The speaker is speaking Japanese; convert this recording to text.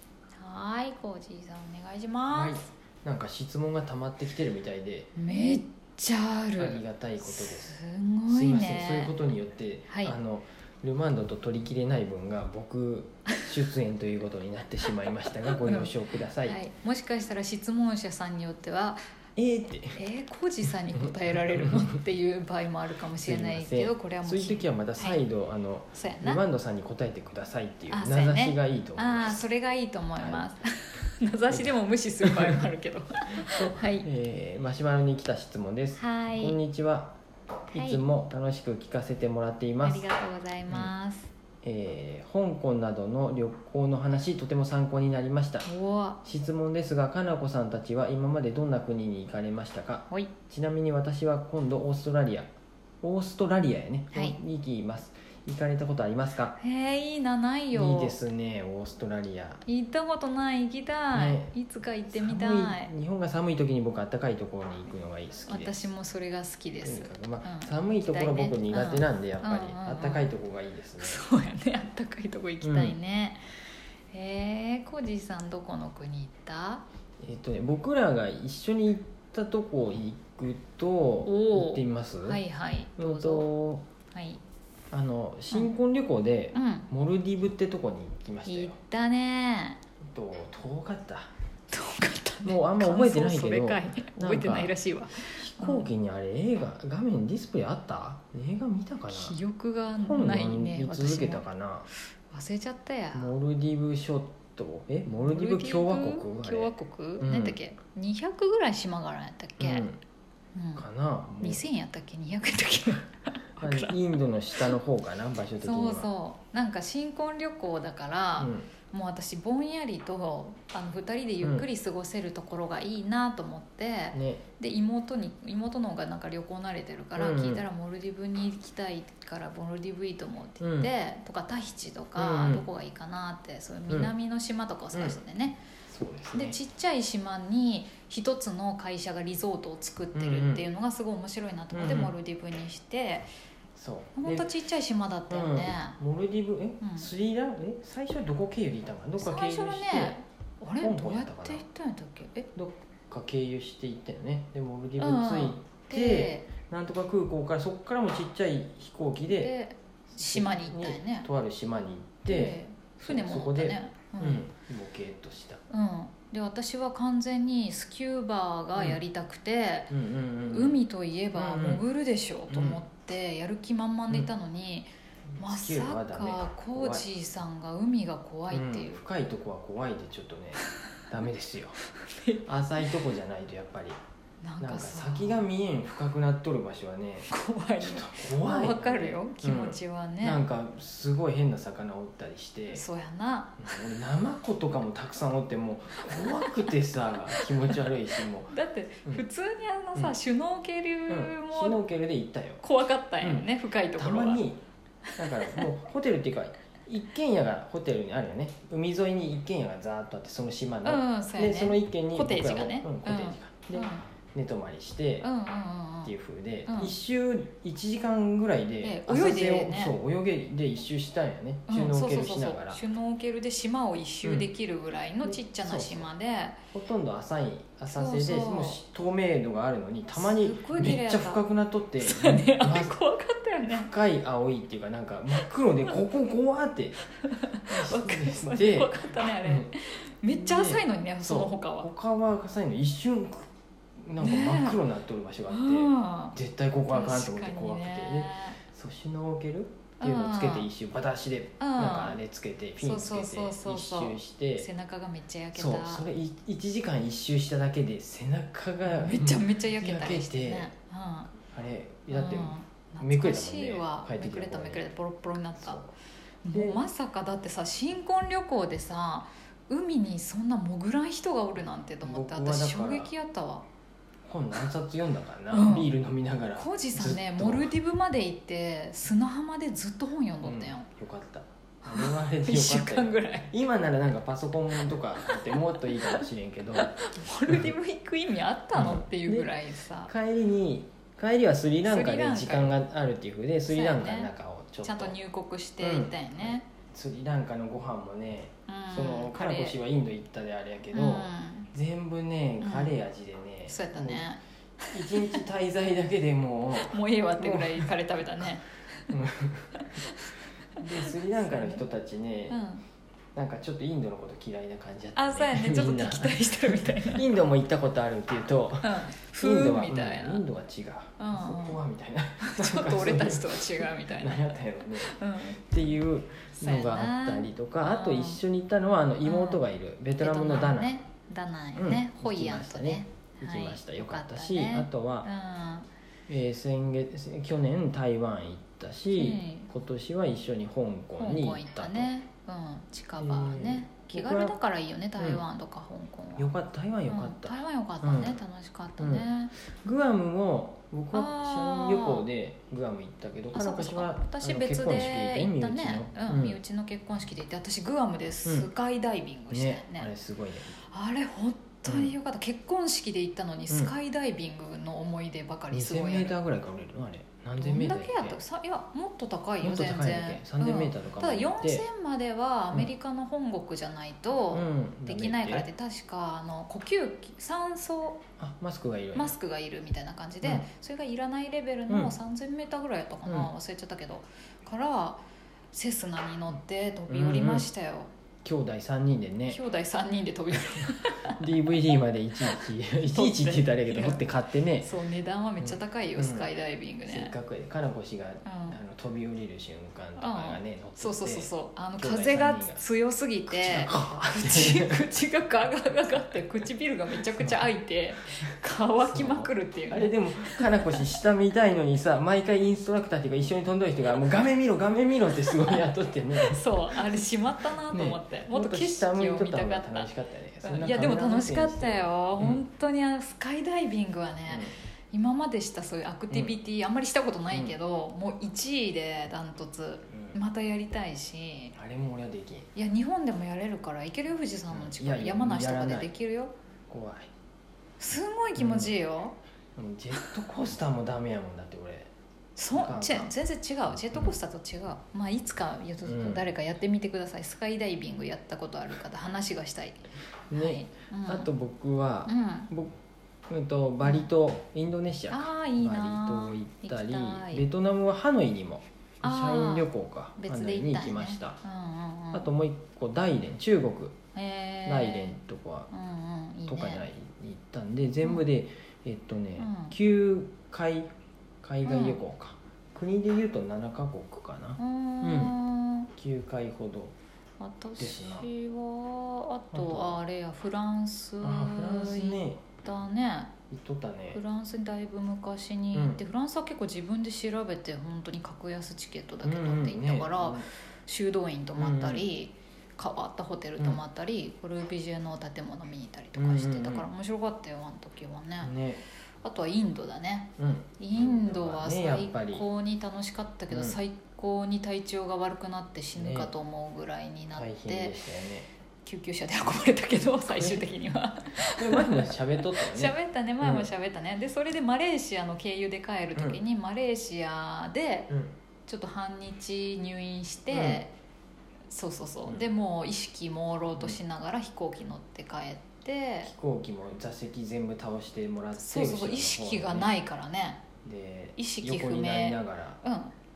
はいコージーさんお願いしまはいす、なんか質問が溜まってきてるみたいでめっちゃああるりがたいことですすごすいねいませんそういうことによって、はいあのルマンドと取りきれない分が 僕出演ということになってしまいましたがご了承ください、はい、もしかしたら質問者さんによってはえーって「えー、コージーさんに答えられるの?」っていう場合もあるかもしれないけどこれはもそうういう時はまた再度、あのそうやルなマンドさんに答えてくださいっていうあそう名やね指しがいいと思いあまあす、それがいいと思います、 名指しでも無視する場合もあるけど はいえーマシュマロに来た質問です、はこんいにちははいいつも楽しく聞かせてもらっていあますり、がとうございます、えー香港などの旅行の話とても参考になりましたおお質問ですがかなこさんたちは今までどんな国に行かれましたかほいちなみに私は今度オーストラリアオーストラリアやね、はいに行きます行かれたことありますかえー、いいなないいよいですねオーストラリア行ったことない行きたい、ねいつか行ってみたい寒い日本が寒い時に僕暖かいところに行くのがいい好きで私もそれが好きですとにかくまあうん寒いとこ行ろき僕たいね苦手なんでやっぱうんうんうんうりん暖かいところがいいですねそうやねあ ったかいとこ行きたいね、えー、コージーさんどこの国行ったえっとね僕らが一緒に行ったとこ行くとおー行ってみますはいはいどうんうぞ、とはいあの新婚旅行でうんモルディブってとこに行きましたよ、行ったねえっと遠かった遠かったねもうあんま覚えてない感想そけどれかい覚えてないらしいしいわ飛行機にあれ映画画面ディスプレイあった映画見たかな記憶が本ない何ね見私続けもたかな忘れちゃったやモルディブ諸島えモルディブ共和国モルディブあれ共和国、うん何だっけ200ぐらい島があるんやったっけ、うんうん、かなもう2000やったっけ200やったっけあのインドの下の方かな場所的にそはうそうなんか新婚旅行だから、んもう私ぼんやりとあの2人でゆっくり過ごせるところがいいなと思って、ねで妹に妹の方がなんか旅行慣れてるから、うん聞いたらモルディブに行きたいからモルディブいいと思うって言って、とかタヒチとか、うんどこがいいかなってそういう南の島とかを探しててね、そうですでねちっちゃい島に一つの会社がリゾートを作ってるっていうのがすごい面白いなと思って、うんうんモルディブにしてそうほんとでちっちゃい島だったよね、うん、モルディブえ、うんスリランえ最初どこ経由でいたのかどっか経最由し初て、はねあれ香ど港うややっったかなて行ったんやったっけえどっか経由していったよねでモルディブうん着いて、でなんとか空港からそこからもちっちゃい飛行機でで島に行ったよねとある島に行って、船も乗ったねう、うんん、うんボケーっとしたで私は完全にスキューバーがやりたくて、うんうんうん海といえばうんうん潜るでしょうと思ってやる気満々でいたのに、まスキューバさはダメかコージーさんが海が怖いっていううん、深いとこは怖いでちょっとね ダメですよ浅いとこじゃないとやっぱりなんなんかかさ先が見えん深くなっとる場所はね怖いちょっと怖いわかるよ気持ちはね、なんかすごい変な魚おったりしてそうやな俺ナマコとかもたくさんおってもう怖く てさ気持ち悪いしもだってうん普通にあのさ、うんシュノーケう、ルうん、シュもノーケルで行ったよ怖かったんよね、深いとたころはまにだからもうホテルっていうか一軒家がホテルにあるよね海沿いに一軒家がザーッとあってその島の、うんそうやねでその一軒にコテージがね僕らもうん、コテージうんが、うんで寝泊まりして、うんうんうんっていう風で、うん一周1時間ぐらいでええ泳いで浅瀬をねそう泳ぎで一周したんよね、うんシュノーケルそうそうしなそうがらシュノーケルで島を一周できるぐらいのちっちゃな島で、ほとんど浅い浅瀬でそうそうもうし透明度があるのにたまにすっごい綺麗めやっっちたゃ深くなっとってそうやね あれま怖かったよね深い青いっていうかなんか真っ黒 でここ怖ってわかるそれで怖かったねあれ、うんめっちゃ浅いのにねでその他は他は浅いの一瞬なんか真っ黒になっとる場所があっあて、絶対ここあかんと確思っかてに怖くてねねそうシュノーケルっていうのをつけて一周バタ足でうんなんかあれつけてフィンつけてそうそうそう一そう周して背中がめっちゃ焼けたそうそれい1時間一周しただけで背中がめちゃめちゃ焼けたりして焼ね、あうれん、だってうんめくれたもんね懐かしいわ帰ってめきたくれため頃ねくれたボロッボロになったそうもでうまさかだってさ新婚旅行でさ海にそんな潜らん人がおるなんてと思って僕はだから私衝撃やったわ本何冊読んだかな、うんビール飲みながら浩二さんねずっモとルディブまで行って砂浜でずっと本読んどったよ、うんよか ったあれはあれでよかった1週間ぐいらい今ならなんかパソコンとかあってもっといいかもしれ んけどモルディブ行く意味あったのうんっていうぐらいさ帰りに帰りはスリランスカリでランカ時間があるっていうふうでスリランカの中をちょっとちゃんと入国していったよね、スリランカのご飯もね、うんそのカラコシはインド行ったであれやけど、うん全部ねカレー味でね、そうやったねもう一日滞在だけでももうええわってぐらいカレー食べたねうでスリランカの人たち ね、うんなんかちょっとインドのこと嫌いな感じやった、あそうやねちょっと みんな敵対してるみたい インドも行ったことあるっていうとなうんイふンドーはんみたいうんインなドは違うんう、そこはみたいなちょっと俺たちとは違うみたいな何やったんやろねうんっていうそうのやがあなったりとかあうんと一緒に行ったのはあの妹がいるベトナムのダナ、ねダナンやねうんホイアンとね行きました、はいよかったしよかあったねとは、うえー先月去年台湾行ったし、うん今年は一緒に香港んに香行港っ行ったたとねうん近場ねえー気軽だからいいよね台湾とか香港はよかった台湾よかうんった、台湾よかったうねん楽しかったねグアムも僕はあー社員旅行でグアム行ったけどあそうか私そうかはあ私の別で行ったね結婚式行ったうよん身身内内の結婚式で行って私グアムでスカイダイビンのグうんしてねあれねすごいねあれ本当によかった結婚式で行ったのにスカイダイビングの思い出ばかりすごいある 2000m ぐらいから降りるのあれ何ど千メんータだーけやっっけたさいやもっと高いもよっと全高いんだ然っけ3000メーターとたかだも行って4000まではアメリカの本国じゃないとうんできないからっダメて確かあの呼吸器酸素あマスクがいるマスクがいるみたいな感じで、うんそれがいらないレベルうんの 3000m ぐらいやったかな、うん忘れちゃったけどからセスナに乗って飛び降りましたよ、兄弟3人でね 兄弟3人で飛び降り DVD までいちいちいちいちって言ったらあれやけど持って買ってねそう値段はめっちゃ高いよ、うんスカイダイビングせっね、かくやでかなこ氏が、あの飛び降りる瞬間とかがね、乗っててそうそうそうそうあの兄弟風が三人が強すぎて口口がガガガガって唇がめちゃくちゃ開い て乾きまくるっていうねあれでもかなこ氏下見たいのにさ毎回インストラクターっていうか一緒に飛んどる人が「もう画面見ろ画面見ろ」ってすごい雇ってねそうあれしまったなと思って、 もっと景色下向いをとっ見たた方かがった楽しかったねそんなうんいやでもカメラ楽目し線かにってたよ、うん本当にあのスカイダイビングはね、今までしたそういうアクティビティ、あんまりしたことないけど、もう1位でダントツうんまたやりたいしあれも俺はできんいや日本でもやれるから行けるよ富士山の近く、いやいや山梨とかやでらないできるよ怖いすごい気持ちいいよ、うんジェットコースターもダメやもんだって俺そあかんあかんち全然違うジェットコースターと違う、まあいつかようん誰かやってみてくださいスカイダイビングやったことある方話がしたい、ね、はいうんあと僕はう、ん僕うんとバリ島インドネシアああいいなバリ島行行ったきりたベいトナムはハノイにもあー社員旅行かハ別ノでイ行にった行んやねきました、うんうんうん、あともう一個大連中国えー大連とか、うんうんいいね、とかに行ったんで全部で、えっとね、うん9回海外旅行か、国でいうと7カ国かな、うーん9回ほど私すなはああととあれやフランスあフランス行っねたね行っとったねフランスにだいぶ昔に行って、フランスは結構自分で調べて本当に格安チケットだけ取って行ったから、うんうんね修道院泊まったり、変わったホテル泊まったり、コルビジェの建物見に行ったりとかして、うんうんうんだから面白かったよあの時はね、ねあとはインドだねうんインドはねやっ最ぱり高に楽しかったけど、うん最高に体調が悪くなって死ぬかと思うぐらいになっ大て、変でしたよね救急車で運ばれたけど最終的にはで前も喋っとったよね 喋ったね前も喋ったね、でそれでマレーシアの経由で帰る時に、マレーシアでうんちょっと半日入院して、そうそうそう、うんでもう意識朦朧としながら飛行機乗って帰って飛、行機も座席全部倒してもらってそうそうそう意識がないいからねで意識不明横になりながらうん降